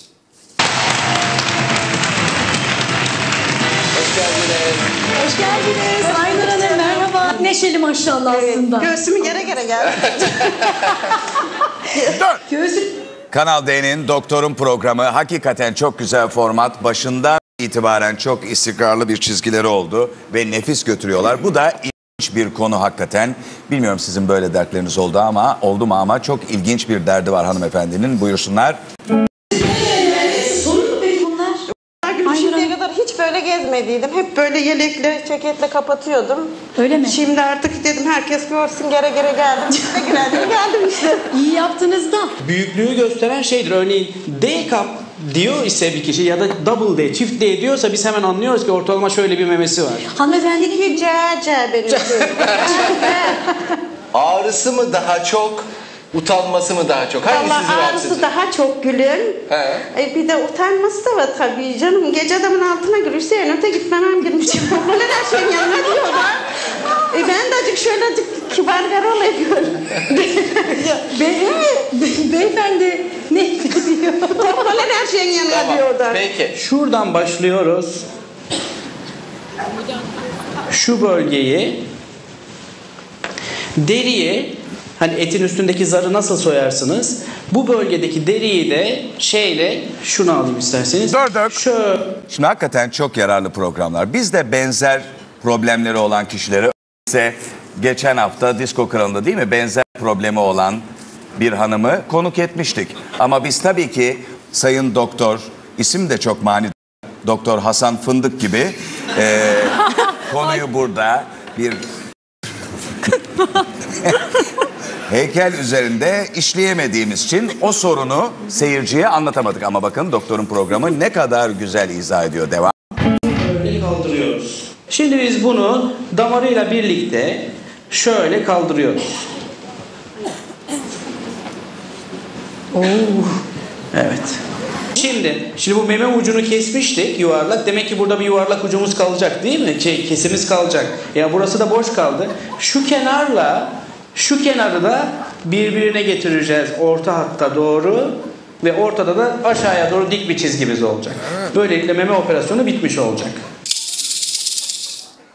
Hoş geldiniz. Aynur Hanım merhaba. Neşeli maşallah aslında. Göğsümü gere gere geldi. Göğsü Kanal D'nin Doktorun programı hakikaten çok güzel format. Başından itibaren çok istikrarlı bir çizgileri oldu ve nefis götürüyorlar. Bu da ilginç bir konu hakikaten. Bilmiyorum sizin böyle dertleriniz oldu ama oldu mu ama çok ilginç bir derdi var hanımefendinin. Buyursunlar. şimdiye kadar hiç böyle gezmediydim. Hep böyle yelekle, ceketle kapatıyordum. Öyle mi? Şimdi artık dedim herkes görsün gere gere geldim. İşte girerdim geldim işte. İyi yaptınız da. büyüklüğü gösteren şeydir. Örneğin D kap diyor ise bir kişi ya da double D, çift D diyorsa biz hemen anlıyoruz ki ortalama şöyle bir memesi var. Hanımefendinin İki C C benim. Ağrısı mı daha çok, utanması mı daha çok? Hangisi sizi Valla rahatsız ağrısı ediyor? daha çok gülüm. He. E, bir de utanması da var tabii canım. Gece adamın altına gülürse en öte gitmemem girmiş. Böyle her şeyin yanına diyorlar. E, ben de acık şöyle acık kibar gar olayım. Be be- beyefendi ne diyor? Böyle her şeyin yanına Tamam. diyorlar. Peki. Şuradan başlıyoruz. Şu bölgeyi deriyi hani etin üstündeki zarı nasıl soyarsınız? Bu bölgedeki deriyi de şeyle şunu alayım isterseniz. Dördük. Şöyle Şimdi hakikaten çok yararlı programlar. Biz de benzer problemleri olan kişileri ise geçen hafta Disko Kralı'nda değil mi benzer problemi olan bir hanımı konuk etmiştik. Ama biz tabii ki Sayın Doktor, isim de çok mani Doktor Hasan Fındık gibi eee, konuyu burada bir heykel üzerinde işleyemediğimiz için o sorunu seyirciye anlatamadık. Ama bakın doktorun programı ne kadar güzel izah ediyor. Devam. Kaldırıyoruz. Şimdi biz bunu damarıyla birlikte şöyle kaldırıyoruz. Evet. Şimdi, şimdi bu meme ucunu kesmiştik yuvarlak. Demek ki burada bir yuvarlak ucumuz kalacak değil mi? Şey, kesimiz kalacak. Ya burası da boş kaldı. Şu kenarla şu kenarı da birbirine getireceğiz orta hatta doğru ve ortada da aşağıya doğru dik bir çizgimiz olacak. Böylelikle meme operasyonu bitmiş olacak.